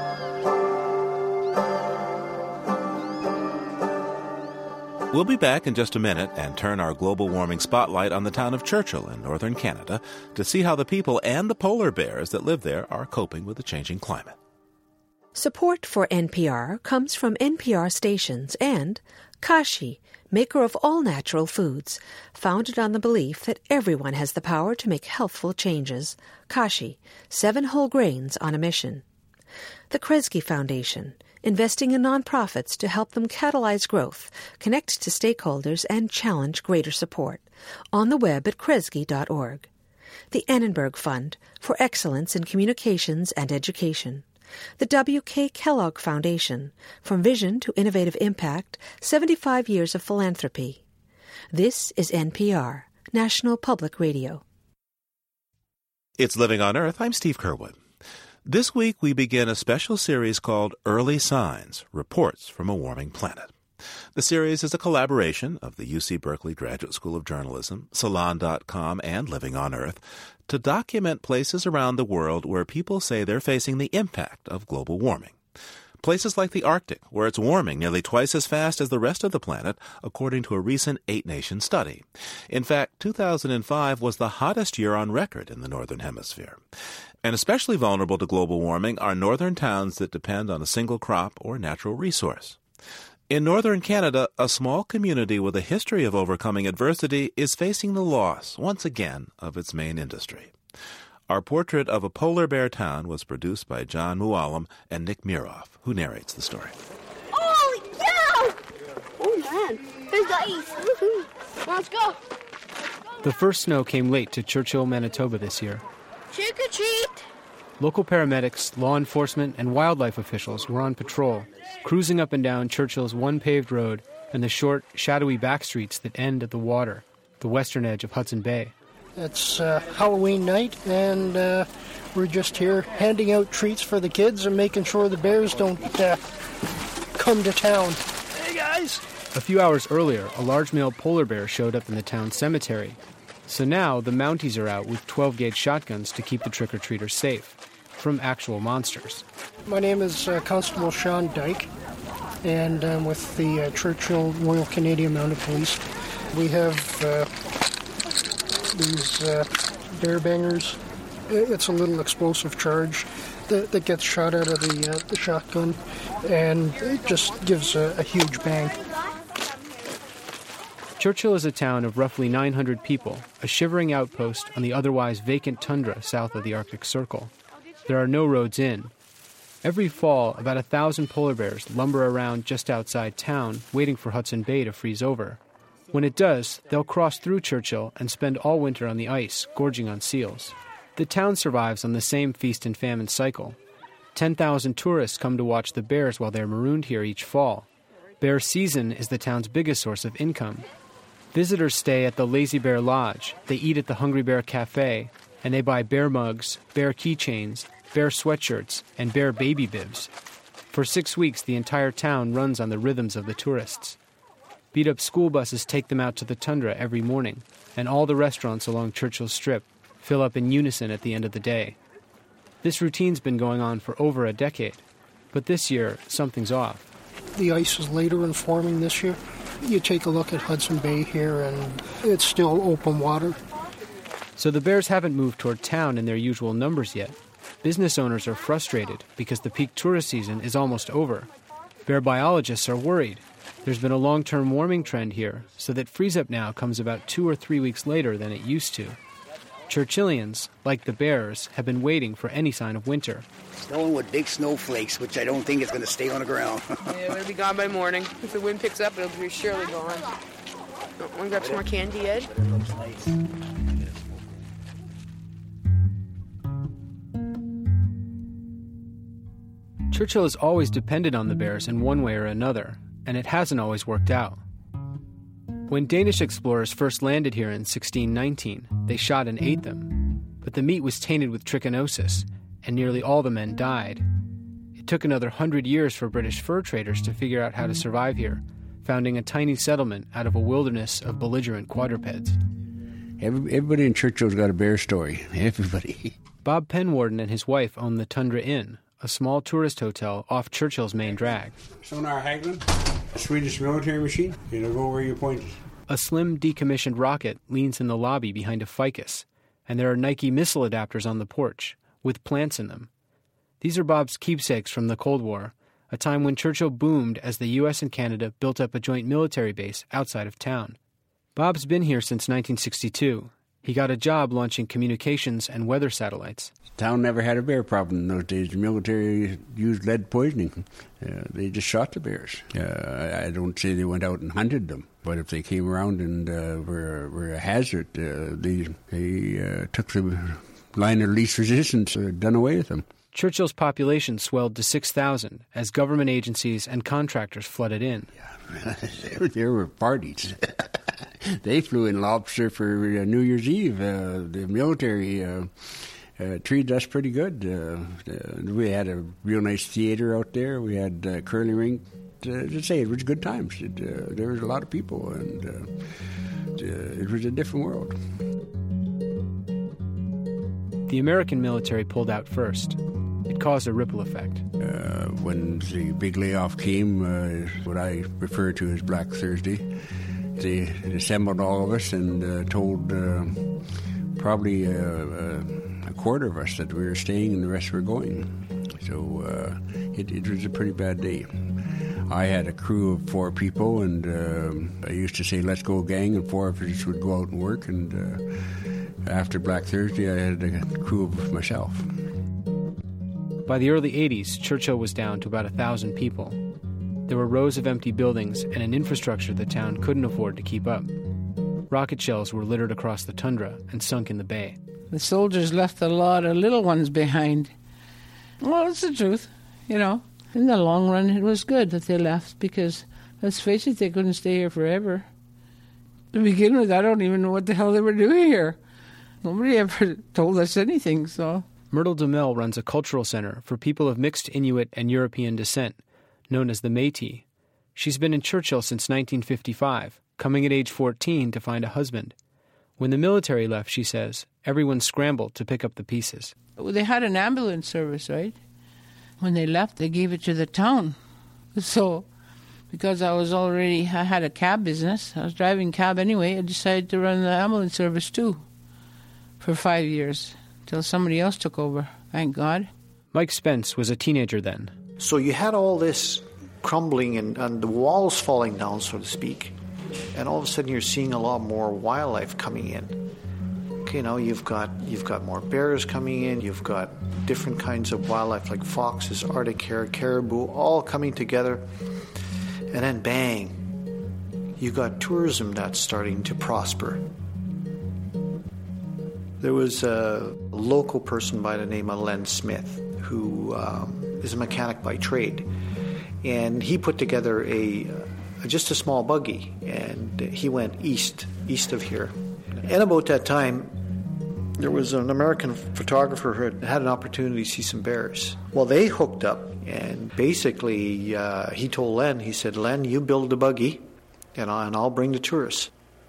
We'll be back in just a minute and turn our global warming spotlight on the town of Churchill in northern Canada to see how the people and the polar bears that live there are coping with the changing climate. Support for NPR comes from NPR stations and Kashi, maker of all natural foods, founded on the belief that everyone has the power to make healthful changes. Kashi, seven whole grains on a mission. The Kresge Foundation, investing in nonprofits to help them catalyze growth, connect to stakeholders, and challenge greater support. On the web at kresge.org. The Annenberg Fund for Excellence in Communications and Education. The W.K. Kellogg Foundation, From Vision to Innovative Impact 75 Years of Philanthropy. This is NPR, National Public Radio. It's Living on Earth. I'm Steve Curwood. This week we begin a special series called Early Signs Reports from a Warming Planet. The series is a collaboration of the UC Berkeley Graduate School of Journalism, Salon.com, and Living on Earth to document places around the world where people say they're facing the impact of global warming. Places like the Arctic, where it's warming nearly twice as fast as the rest of the planet, according to a recent eight nation study. In fact, 2005 was the hottest year on record in the Northern Hemisphere. And especially vulnerable to global warming are northern towns that depend on a single crop or natural resource. In northern Canada, a small community with a history of overcoming adversity is facing the loss, once again, of its main industry. Our portrait of a polar bear town was produced by John Mooallem and Nick Miroff, who narrates the story. Oh, yeah! Oh, man. There's the ice. Let's go. The first snow came late to Churchill, Manitoba this year. Trick or treat! Local paramedics, law enforcement, and wildlife officials were on patrol, cruising up and down Churchill's one paved road and the short, shadowy back streets that end at the water, the western edge of Hudson Bay. It's uh, Halloween night, and uh, we're just here handing out treats for the kids and making sure the bears don't uh, come to town. Hey, guys! A few hours earlier, a large male polar bear showed up in the town cemetery, so now the Mounties are out with 12 gauge shotguns to keep the trick or treaters safe from actual monsters. My name is uh, Constable Sean Dyke, and I'm with the uh, Churchill Royal Canadian Mounted Police. We have uh, these uh, bear bangers It's a little explosive charge that, that gets shot out of the, uh, the shotgun, and it just gives a, a huge bang. Churchill is a town of roughly 900 people, a shivering outpost on the otherwise vacant tundra south of the Arctic Circle. There are no roads in. Every fall, about a thousand polar bears lumber around just outside town, waiting for Hudson Bay to freeze over. When it does, they'll cross through Churchill and spend all winter on the ice, gorging on seals. The town survives on the same feast and famine cycle. 10,000 tourists come to watch the bears while they're marooned here each fall. Bear season is the town's biggest source of income. Visitors stay at the Lazy Bear Lodge, they eat at the Hungry Bear Cafe, and they buy bear mugs, bear keychains, bear sweatshirts, and bear baby bibs. For six weeks, the entire town runs on the rhythms of the tourists. Beat up school buses take them out to the tundra every morning, and all the restaurants along Churchill Strip fill up in unison at the end of the day. This routine's been going on for over a decade, but this year, something's off. The ice is later in forming this year. You take a look at Hudson Bay here, and it's still open water. So the bears haven't moved toward town in their usual numbers yet. Business owners are frustrated because the peak tourist season is almost over. Bear biologists are worried. There's been a long term warming trend here, so that freeze up now comes about two or three weeks later than it used to. Churchillians, like the bears, have been waiting for any sign of winter. Snowing with big snowflakes, which I don't think is going to stay on the ground. yeah, it'll be gone by morning. If the wind picks up, it'll be surely gone. Want to grab some more candy, Ed? Churchill has always depended on the bears in one way or another, and it hasn't always worked out. When Danish explorers first landed here in 1619, they shot and ate them, but the meat was tainted with trichinosis, and nearly all the men died. It took another hundred years for British fur traders to figure out how to survive here, founding a tiny settlement out of a wilderness of belligerent quadrupeds. Every, everybody in Churchill's got a bear story. Everybody. Bob Penwarden and his wife own the Tundra Inn, a small tourist hotel off Churchill's main drag. Sonar Hagelin, a Swedish military machine. It'll go where you point it. A slim, decommissioned rocket leans in the lobby behind a ficus, and there are Nike missile adapters on the porch, with plants in them. These are Bob's keepsakes from the Cold War, a time when Churchill boomed as the U.S. and Canada built up a joint military base outside of town. Bob's been here since 1962. He got a job launching communications and weather satellites. Town never had a bear problem in those days. The military used lead poisoning. Uh, they just shot the bears. Uh, I don't say they went out and hunted them, but if they came around and uh, were, were a hazard, uh, they, they uh, took the line of least resistance, uh, done away with them. Churchill's population swelled to 6,000 as government agencies and contractors flooded in. Yeah, there were parties. they flew in lobster for uh, New Year's Eve. Uh, the military uh, uh, treated us pretty good. Uh, we had a real nice theater out there. We had a curly rink. to say, it was good times. It, there was a lot of people, and it was a different world. The American military pulled out first. It caused a ripple effect. Uh, when the big layoff came, uh, what I refer to as Black Thursday, they assembled all of us and uh, told uh, probably uh, uh, a quarter of us that we were staying and the rest were going. So it, it, was a pretty bad day. I had a crew of four people, and I used to say, "Let's go, gang," and four of us would go out and work. And after Black Thursday, I had a crew of myself. By the early 80s, Churchill was down to about a thousand people. There were rows of empty buildings and an infrastructure the town couldn't afford to keep up. Rocket shells were littered across the tundra and sunk in the bay. The soldiers left a lot of little ones behind. Well, it's the truth, you know. In the long run, it was good that they left because, let's face it, they couldn't stay here forever. To begin with, I don't even know what the hell they were doing here. Nobody ever told us anything, so. Myrtle deMeulles runs a cultural center for people of mixed Inuit and European descent, known as the Metis. She's been in Churchill since 1955, coming at age 14 to find a husband. When the military left, she says, everyone scrambled to pick up the pieces. They had an ambulance service, right? When they left, they gave it to the town. So, because I was already, I had a cab business, I was driving cab anyway, I decided to run the ambulance service too for five years till somebody else took over. Thank God. Mike Spence was a teenager then. So you had all this crumbling and, and the walls falling down, so to speak, and all of a sudden you're seeing a lot more wildlife coming in. Okay, now you've got you've got more bears coming in. You've got different kinds of wildlife like foxes, Arctic hare, caribou, all coming together, and then bang, you got tourism that's starting to prosper. There was a local person by the name of Len Smith who um, is a mechanic by trade, and he put together a uh, just a small buggy, and he went east east of here. And about that time, there was an American photographer who had, an opportunity to see some bears. Well, they hooked up, and basically, uh, he told Len, he said, Len, you build the buggy, and, I, and I'll bring the tourists.